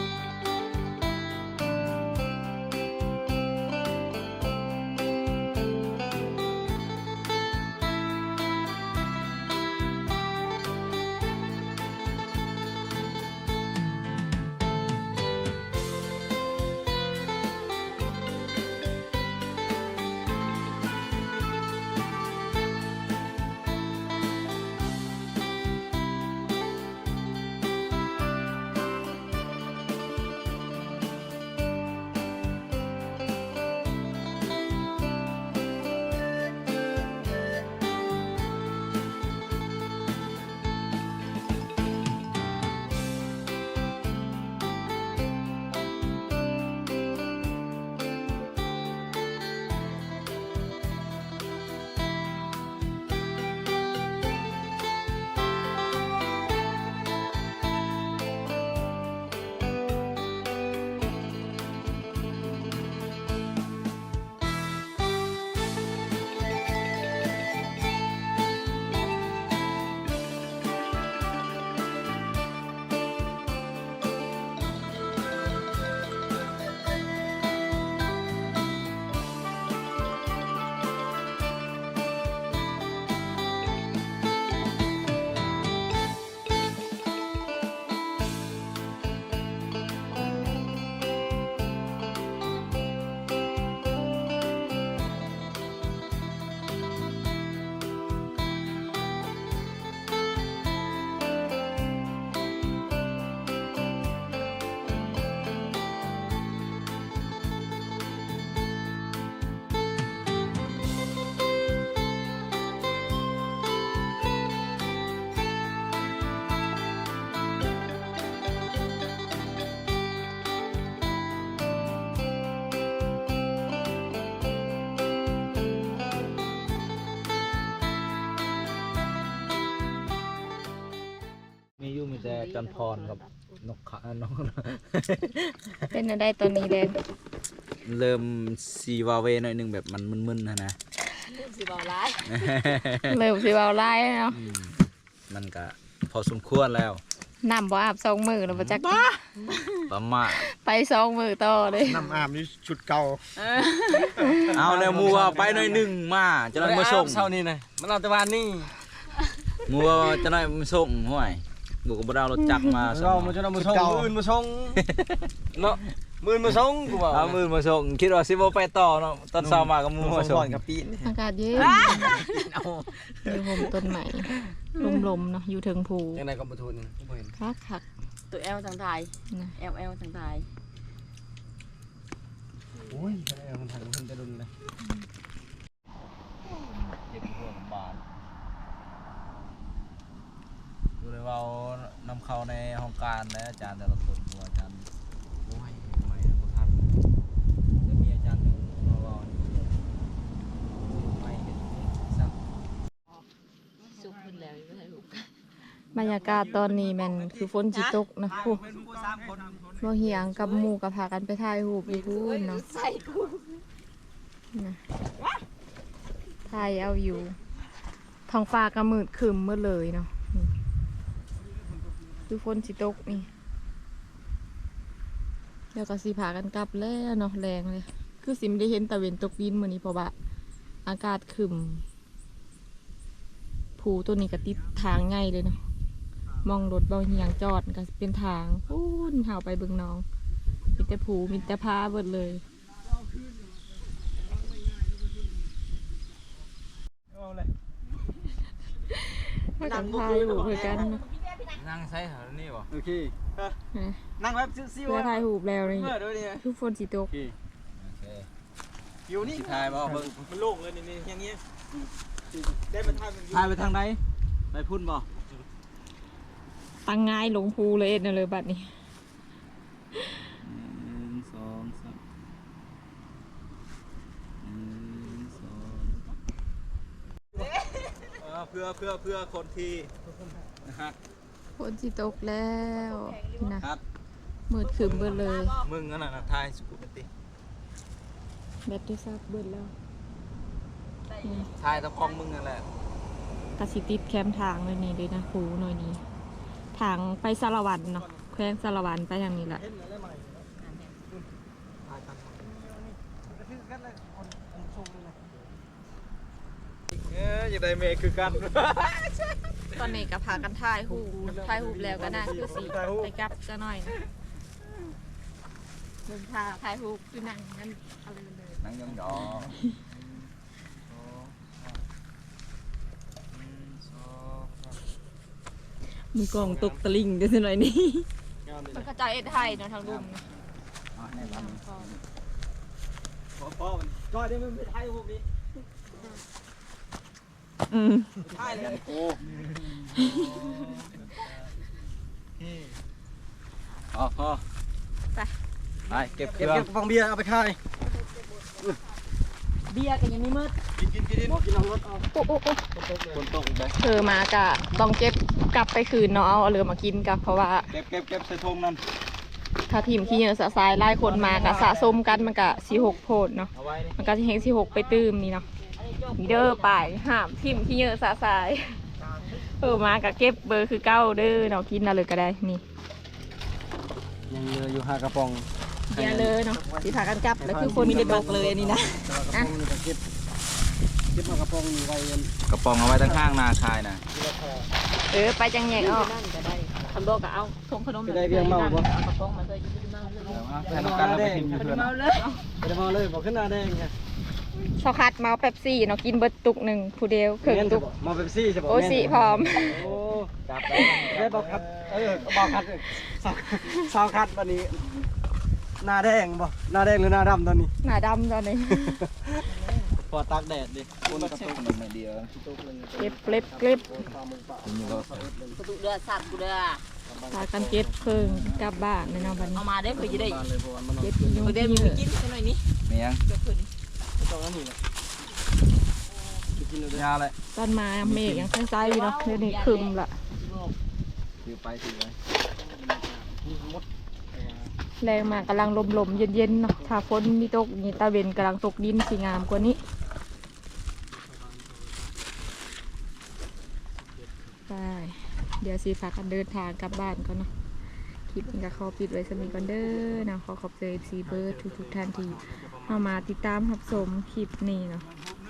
จันพรกับนกขาน้องเป็นอะไรตอนนี้แดงเริ่มซีวาเวหน่อยหนึงแบบมันมึนๆนะนะสิบ่ร้ายเริ่มสิเบาไล่เนาะอืมมันก็พอสมควรแล้วน้ำบ่อาบสองมือแล้วบ่จักประมาณไปสองมือต่อเลยน้ำอาบนี่ชุดเก่าเอาแล้วมัวไปหน่อยหนึงมาจะหน่อยมาส่งเช้านี้นะมันเอาแต่วันนี้มัวจะหน่อยมาส่งห่วย กูก็บ่ได้เอารถจักรมาส่เรางมันจะนำมาส่งมื้ออื่นมาส่งเนาะหมื่นมาส่งกูบอกเอามือมาส่งคิดว่าสิบ่ไปต่อเนาะตอนเช้ามาก็มือมาส่งก่อนกับปีนอากาศเย็นเอาอยู่ห่มต้นใหม่ลมๆเนาะอยู่เทิงภูยังไงก็บ่ทุนบ่เห็นคักคักตัวแอลทางไทยๆนะแอลแอลทางไทยโอ้ยเอามันทางมันจะรุนเลย เจ็บหัวลำบาก ดูเลยว่าเอานำเข้าในห้องการนะอาจารย์แต่ละคนตัวอาจารย์โอ้ยทำไมบ่ทันจะมีอาจารย์หนึ่งมาเว่าไม่เห็นสักสุกขึ้นแล้วไม่ใช่ลูกบรรยากาศตอนนี้แมันคือฝนสิตกนะพูบ่เหียงกับหมู่กับพากันไปถ่ายรูปอยู่พูนเนาะใส่กูนะถ่ายเอาอยู่ท้องฟ้าก็มืดครึมหมดเลยเนาะนี่ คือฝนสิตกนี่แล้วก็สิพากันกลับแล้วเนาะแรงเลย คือสิมได้เห็นตะเวนตกดินมื้อนี้เพราะว่าอากาศครึมภูตัวนี้ก็ติดทางง่ายเลยเนาะมองรถเบาเหียงจอดก็เป็นทางพูนห่าวไปเบิ่งน้องมีแต่ภูมีแต่พาเบิดเลยเอาเลยมากันพายหูคือกันเนาะ นั่งใช้แถวนี้บ่โอเคนะนั่งแบบซิ่วเพื่อๆถ่ายหูปแล้วนี่เมื่อเดี๋ยวนี้ทุกฝนสิตกโอเคอยู่นี่สิทายบ่เบิ่งมันโล่งเลยนี่ๆอย่างเงี้ยได้มาทายมันทายไปทางไหนไปพุ่นบ่ตั้งง่ายหลงภูเลยเอ็ดนั่นเลยบัดนี้หนึ่งสองสามหนึ่งสองเออเพื่อเพื่อเพื่อคนที่ฮัก ฝนสิตกแล้วนะฮักมืดครึมเบิดเลย มึงนั่นน่ะทายสุกุมติแบตได้ซักเบิดแล้วนี่ทายตะกองมึงนั่นแหละกระสิติดแคมทางเลยนี่เลยนะภูหน่อยนี้ทางไปสารวันเนาะแขวงสารวันไปทางนี้แหละเห็นอะไรใหม่ถ่ายกันก็คือกันเลยคนคนชมเลยนะเอ้ยอย่างใดเมคือกัน ตอนนี้ก็พากันถ่ายหูปถ่ายหูปแล้วก็น่าคือสิไปกลับจะหน่อยนะมึงพาถ่ายหูปคือนั่งนั่นอะไรเลยนั่งยองยอมือกองตกตะลิงเดี๋ยวสิหน่อยนี่งามเลยมันนะกระจายเอ็ดไทยเนาะทางลุมพอพอมันจอยได้มันไม่ถ่ายพวกนี้ อืมถ่ายเลยโอ้พอพอไป ไปเก็บเคเก็บรื่องเก็บฟังเบียร์เอาไปขายเบียร์กันยังไม่มืดกินกินกินกินเอารถเอาโอ้โอ้โอ้คนตกอีกเลยเธอมากะต้องเก็บกลับไปคืนเนาะเอาเอาเรือมากินกับเพราะว่า เก็บเก็บเก็บใส่ทงนั่น ถ้าทีมขี้เหยอะสะสายไล่คนมากะสะสมกันมันกะสีหกโพดเนาะเอาไว้นี่มันก็จะเฮงสีหกไปตื้มนี่เนาะนี่เด้อป่ายห้ามทีมขี้เหยอะสะสายเออมากะเก็บเบอร์คือเก้าเด้อเนาะกินเอาเลยก็ได้นี่ยังเหลืออยู่ห้ากระป๋องเดี๋ยวเลยเนาะสีผากันกลับแล้วคือคนมีได้บักเลยอันนี้นะกระป๋องนี่ก็เก็บเก็บเอากระป๋องนี่ไว้เงินกระป๋องเอาไว้ตั้งข้างนาคายนะเออไปจังแยกออก นั่นก็ได้คำบอกก็เอาทงขนมจะได้เรียงเมาบ่ เอากระป๋องมาเลยยืดเมาเลยเดี๋ยวเอาให้น้ำกันแล้วไปทิ้งอยู่เพื่อนเมาเลยไปได้มาเลยบอกขึ้นหน้าแดงไงสคัดเมาเป๊ปซี่เนาะกินเบิดตุกหนึ่งผู้เดียวครึ่งตุกมาเป็นซี่ใช่ป่ะโอสิพร้อม โอ้จับได้ได้บอกคัดเออบอกคัดสาวสาวคัดวันนี้หน้าแดงบ่หน้าแดงหรือหน้าดำตอนนี้ หน้าดำตอนนี้ พอตากแดดดิคนกระตุกมันไม่เดียวเก็บเล็บเก็บทีนี้ก็กูดูเดือดสัตว์กูเดือดพากันเก็บเพิ่งกลับบ้านในเนาะบัดนี้เอามาได้เพื่อจะได้บ้านเลยเพราะว่ามันเก็บยุ่งเพื่อได้ที่มึเหงยกินสักหน่อยนี่เมียงเดี๋ยวเพื่อนต้องนั่นนี่แหละกินเลยยาเลยตอนมาเมฆยังใสๆอยู่เนาะเดี๋ยวนี้ครึมละถือไปถือไว้มดแรงมากกำลังลมๆเย็นๆเนาะถ้าฝนมีตกนี่ตาเวนกำลังตกดินสีงามกว่านี้ไปเดี๋ยว สีฝากกันเดินทางกลับบ้านก่อนเนาะคลิปนี้ก็ขอปิดไว้สมีก่อนเด้อนะขอขอบใจซีเบิร์ดทุกๆท่านที่เข้ามาติดตามรับชมคลิปนี้เนาะ